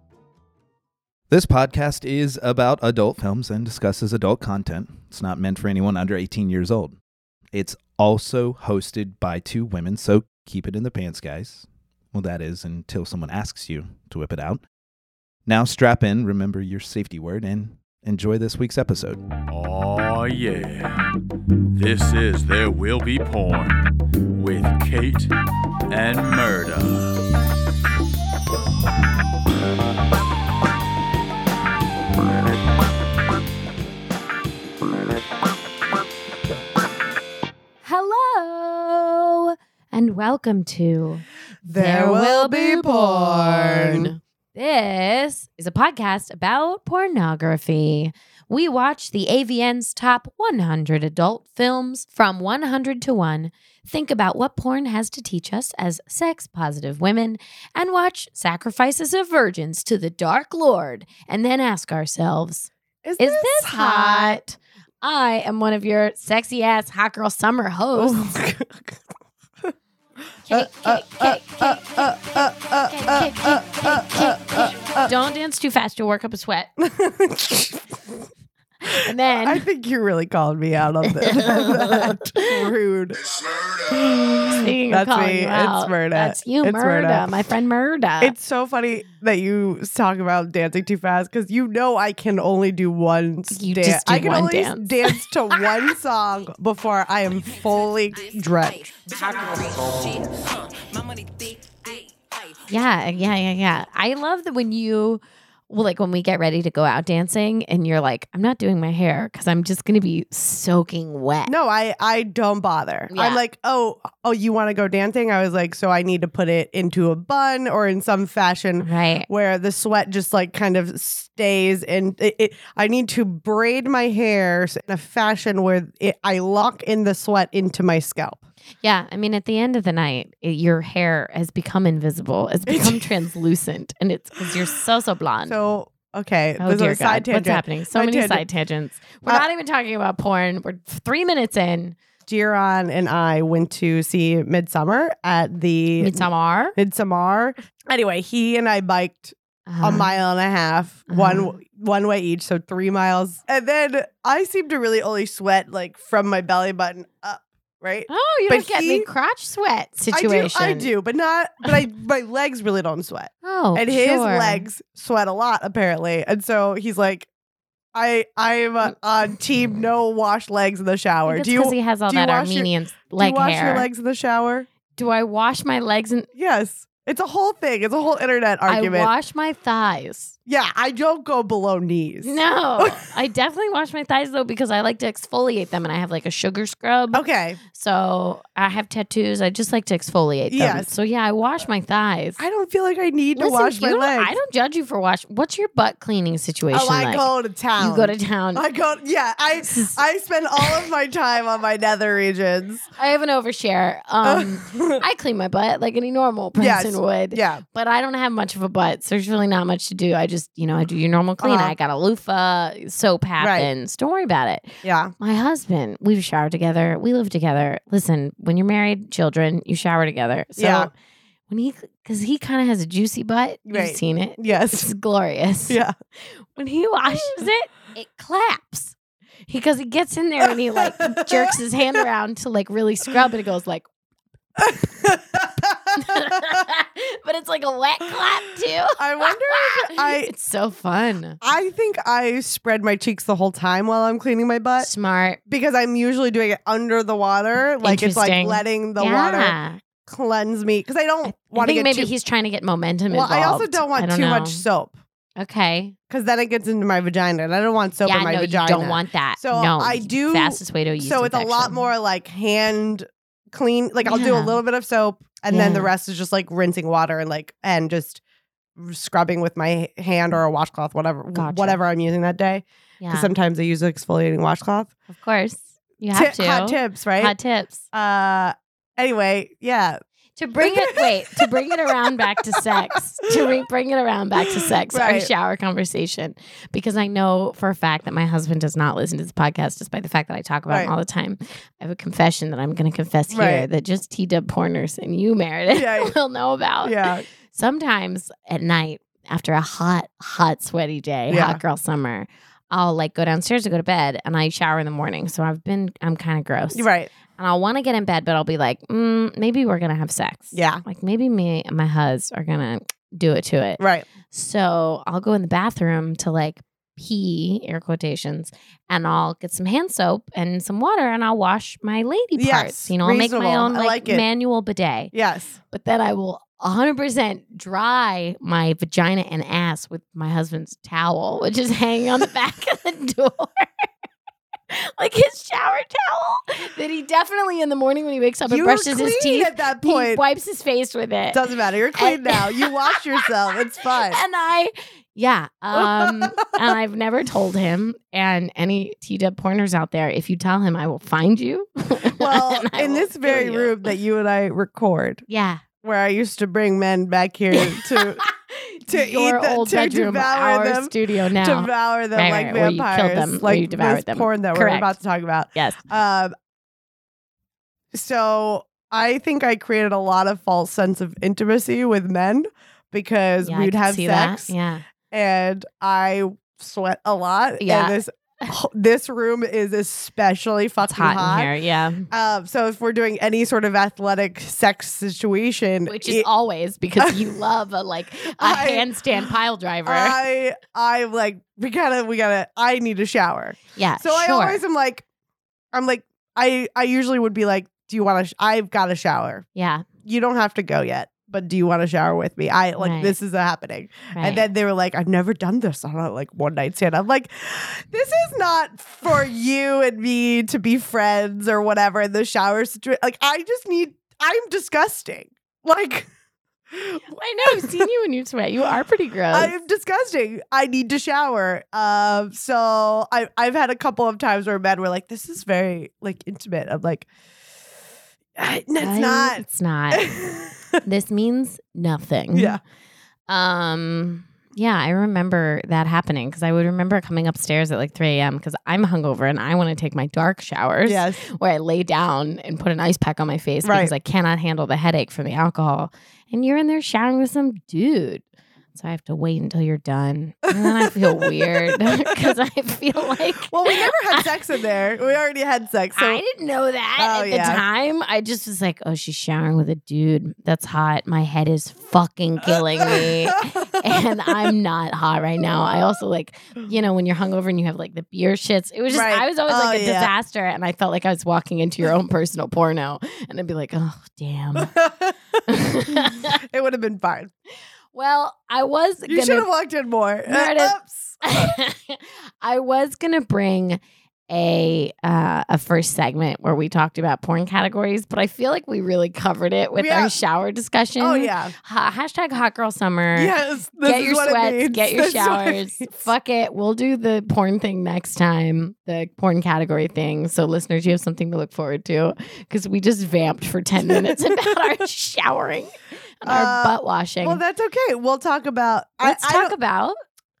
This podcast is about adult films and discusses adult content. It's not meant for anyone under 18 years old. It's also hosted by two women, so keep it in the pants, guys. Well, that is until someone asks you to whip it out. Now strap in, remember your safety word, and enjoy this week's episode. Oh yeah. This is There Will Be Porn with Kate and Murda. Hello and welcome to There Will Be Porn. This is a podcast about pornography. We watch the AVN's top 100 adult films from 100 to 1, think about what porn has to teach us as sex positive women, and watch Sacrifices of Virgins to the Dark Lord, and then ask ourselves, is this, hot? I am one of your sexy ass hot girl summer hosts. Oh, Don't dance too fast. You'll work up a sweat. And then I think you really called me out on that. Rude. speaking of That's calling me. you It's out, Murda. That's you, It's Murda. Murda. My friend Murda. It's so funny that you talk about dancing too fast because you know I can only do one You dance. just do I can one only dance. dance to one song before I am fully drenched. yeah, yeah, yeah, yeah. I love that when you, well, like when we get ready to go out dancing, and you're like, I'm not doing my hair because I'm just gonna be soaking wet. No, I I don't bother. Yeah. I'm like, oh, oh, you want to go dancing? I was like, so I need to put it into a bun or in some fashion Right. where the sweat just like kind of stays and it, it, I need to braid my hair in a fashion where it, I lock in the sweat into my scalp. Yeah, I mean, at the end of the night, i your hair has become invisible. It's become translucent, and it's because you're so so blonde. So okay, oh this dear is a side God, what's tangent. happening? So Side many tangent. side tangents. We're Uh, not even talking about porn. We're three minutes in. Jiron and I went to see Midsummer at the Midsummer. Midsommar. Anyway, he and I biked Mm-hmm. a mile and a half, Uh-huh. one one way each, so three miles. And then I seem to really only sweat like from my belly button up, right? Oh, you But don't get he- me crotch sweat situation. I do, I do, but not. But I, my legs really don't sweat, Oh, and his sure. legs sweat a lot apparently. And so he's like, "I, I'm uh, on team no wash legs in the Mm. I shower. think Do it's you, 'cause he has all do you that wash your- Armenian leg do you wash hair. your legs in the shower? Do I wash my legs and Yes, it's a whole thing. It's a whole internet I argument. wash my thighs? yeah, I don't go below knees. No, I definitely wash my thighs though because I like to exfoliate them, and I have like a sugar scrub. Okay, So I have tattoos. I just like to exfoliate them. Yes. So yeah, I wash my thighs. I don't feel like I need Listen, to wash you my don't- legs. I don't judge you for wash. What's your butt cleaning situation Oh, I like? go to town. you go to town. I, I go. Yeah, I I spend all of my time on my nether regions. have an overshare. Um, I clean my butt like any normal person Yes. would. yeah. But I don't have much of a butt, so there's really not much to do. I just, you know, I do your normal clean. Uh-huh. I got a loofah, soap happens. Don't worry about it. Yeah. My husband, we've showered together. We live together. Listen, when you're married, children, you shower together. So Yeah. when he, because he kind of has a juicy butt. Right. You've seen it. It's Yes. glorious. Yeah. When he washes it, it claps. Because he gets in there and he like jerks his hand around to like really scrub and it goes like but it's like a wet clap too. I wonder if I- it's so fun. I think I spread my cheeks the whole time while I'm cleaning my butt Smart. because I'm usually doing it under the water. Like it's like Interesting. letting the water yeah. cleanse me because I don't I want think to get maybe too. he's trying to get momentum well, I involved. also don't want too know. much soap Okay. because then it gets into my vagina, and I don't want soap yeah, in my no, vagina. you don't want that. So no, I do- Fastest way to use so it's a lot infection. more like hand clean. Like I'll do a Yeah. little bit of soap, and then the Yeah. rest is just like rinsing water and like and just scrubbing with my hand or a washcloth, whatever Gotcha. whatever I'm using that day. Yeah, Because sometimes I use an exfoliating washcloth. of course. You have Ti- to. Hot tips, right? Hot tips. uh anyway yeah To bring it, wait, to bring it around back to sex, to re- bring it around back to sex, our Right. shower conversation, because I know for a fact that my husband does not listen to this podcast, despite the fact that I talk about him Right. all the time. I have a confession that I'm going to confess here Right. that just T Dub Porners and you, Meredith, Yeah. will know about. yeah Sometimes at night, after a hot, hot, sweaty day, Yeah. hot girl summer, I'll like go downstairs to go to bed and I shower in the morning. So I've been, I'm kind of gross You're right and I'll want to get in bed, but I'll be like, mm, maybe we're gonna have sex. Yeah. like maybe me and my hus are gonna do it to it. right So I'll go in the bathroom to like pee, air quotations, and I'll get some hand soap and some water, and I'll wash my lady Yes, parts. You know, I'll make my reasonable. own I like, like it. manual bidet, yes but then I will. 100% dry my vagina and ass with my husband's towel, which is hanging on the back of the door like his shower towel that he definitely in the morning when he wakes up and you were brushes clean his teeth, at that he point wipes his face with it. doesn't matter you're clean And- now you wash yourself it's fine And I, yeah, um, and I've never told him. And any T Dub pointers out there, if you tell him, I will find you. well And I in will this kill very you. room that you and i record yeah, where i used to bring men back here to To eat your the- old to bedroom, devour our them. studio now. devour them Right, like right, where you killed vampires them, where like you devoured this them. porn that Correct. we're about to talk about yes, Um, so I think I created a lot of false sense of intimacy with men because yeah, I we'd can have see sex That. Yeah, and I sweat a lot. Yeah. And this this room is especially it's fucking hot, hot. in here. Yeah, Um, so if we're doing any sort of athletic sex situation, which is it- always because you love a like a I- handstand pile driver. I I'm like we gotta we gotta I need a shower. yeah, So I Uh, sure. always am like I'm like I I usually would be like, do you want to? Sh- I've got a shower. yeah, you don't have to go yet, but do you want to shower with me? I like Right. this is happening. right. And then they were like, I've never done this on a like one night stand. I'm like, this is not for you and me to be friends or whatever in the shower situation. Like, I just need I'm disgusting. Like I know. I've seen you when you sweat. You are pretty gross. I am disgusting. I need to shower. Um, so I I've had a couple of times where men were like, this is very like intimate. I'm like, no, I- it's not. It's not. this means nothing. yeah. Um. Yeah, I remember that happening because I would remember coming upstairs at like 3 a.m. because I'm hungover and I want to take my dark showers Yes. where I lay down and put an ice pack on my face Right. because I cannot handle the headache from the alcohol. And you're in there showering with some dude. So I have to wait until you're done. And then I feel weird because I feel like. Well, we never had sex in there. We already had sex. So I didn't know that Oh, at the yeah. time. I just was like, oh, she's showering with a dude. That's hot. My head is fucking killing me. and I'm not hot right now. I also like, you know, when you're hungover and you have like the beer shits. It was just, Right. I was always Oh, like a yeah. disaster. And I felt like I was walking into your own personal porno. And I'd be like, oh, damn. it would have been fine. well, I was You should going have walked in more. Uh, Meredith. Oops. to, I was going to bring a uh, a first segment where we talked about porn categories, but I feel like we really covered it with Yeah. our shower discussion. Oh yeah. Ha- hashtag hot girl summer. Yes. This get is your what it sweats, means. get your This is what it showers. means. Fuck it. We'll do the porn thing next time, the porn category thing. So, listeners, you have something to look forward to because we just vamped for 10 minutes about our showering and our Uh, butt washing. Well, that's okay. We'll talk about. I- Let's I talk don't- about